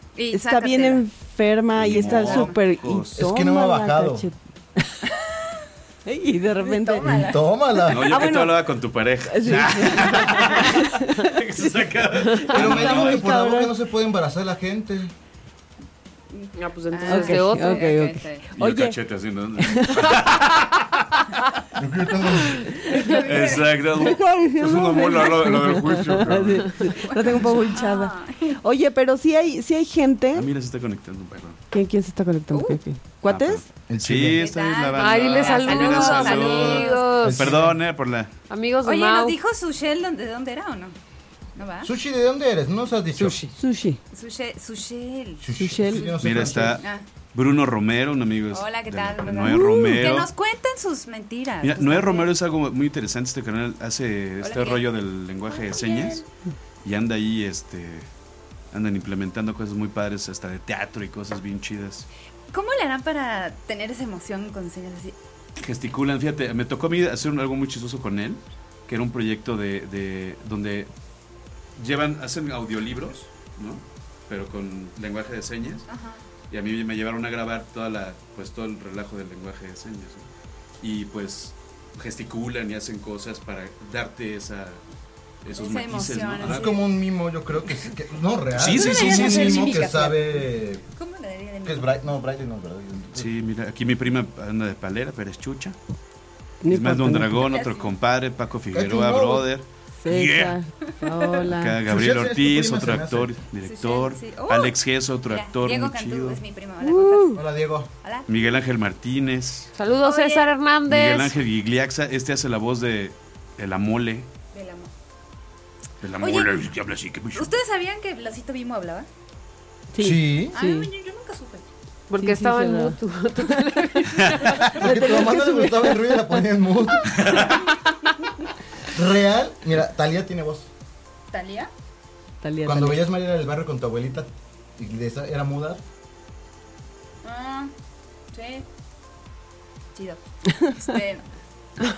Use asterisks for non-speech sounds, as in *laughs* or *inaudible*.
Y está bien sácatela. enferma y está Mocos. súper. y Es que no me ha tómala, bajado. cachet- *laughs* y de repente. Tómala. Tómala. No, yo Ah, que bueno. te hablaba con tu pareja. *laughs* *laughs* Sí. Que se saca- Pero me dijo muy que por la boca cabrón. no se puede embarazar la gente. Ah, pues Ah, entonces ok, de otro. ok, ok. está bien. Y el Oye. *laughs* cachete así, ¿no? Yo tengo- Exacto. Ay, Es una no, mula no. lo, lo del juicio. Sí, cabrón. sí, La tengo un poco hinchada. Oye, pero sí hay, sí hay gente. Ah, mira, se está conectando, perdón. ¿Quién, quién se está conectando? ¿Qué- qué? ¿Cuates? El Sí, chile. está ahí la banda. Ay, dile Saludos, saludos, Mira, amigos. Perdón, eh, por la... Amigos de Oye, Mau. ¿nos dijo su shell dónde, dónde era o no? ¿No va? Sushi, ¿de dónde eres? No nos has dicho. Sushi. Sushi. Su, she- su shell. Sushi. Sushi. Sí, yo no sé Mira, francés. está Ah. Bruno Romero, un amigo. es Hola, ¿qué de tal? la- Bruno? Noé Que Romero. nos cuenten sus mentiras. Mira, pues, Noé también. Romero es algo muy interesante este canal. Hace este ¿qué? rollo del lenguaje de señas. Y anda ahí, este. Andan implementando cosas muy padres, hasta de teatro y cosas bien chidas. ¿Cómo le harán para tener esa emoción con señas así? Gesticulan, fíjate, me tocó a mí hacer un- algo muy chistoso con él, que era un proyecto de, de- donde llevan, hacen audiolibros, ¿no? Pero con lenguaje de señas. Ajá. Y a mí me llevaron a grabar toda la, pues, todo el relajo del lenguaje de señas. ¿no? Y pues gesticulan y hacen cosas para darte esa, esos Esa matices. ¿no? emoción, Ajá. Es como un mimo, yo creo que es. que- no, real. Sí, sí, sí, Es sí, un sí, mimo sí. que sabe. ¿Cómo le daría de mí? Que es Bright. No, Bright no, ¿verdad? Sí, mira, aquí mi prima anda de palera, pero es chucha. No es más importa, de un no dragón, otro compadre, Paco Figueroa, nuevo. brother. Ah. Sí, Yeah. claro. Acá Hola. Gabriel Sushi, Ortiz, es tu prima, otro se me hace. actor, director. Sushi, sí. ¡Oh! Alex Gess, otro Mira, actor Diego muy Cantú chido. es mi primo. Hola, ¿cómo estás? Hola, Diego. Hola. Miguel Ángel Martínez. Saludos, Oye. César Hernández. Miguel Ángel Gigliaxa. Este hace la voz de, de la mole. Del amor. De la Oye, mole, que habla así, que mucho. ¿Ustedes sabían que Blasito Bimo hablaba? Sí. Sí. Ah, Sí. yo, yo nunca supe. Porque Sí, sí, estaba en se da. mutuo. Porque tu mamá no le gustaba el ruido y la ponía *laughs* en mood. Real, mira, Talía tiene voz. ¿Talía? Talía, Cuando Talía. veías María del barrio con tu abuelita y de esa- era muda, Ah, sí. Chido. *laughs* Este,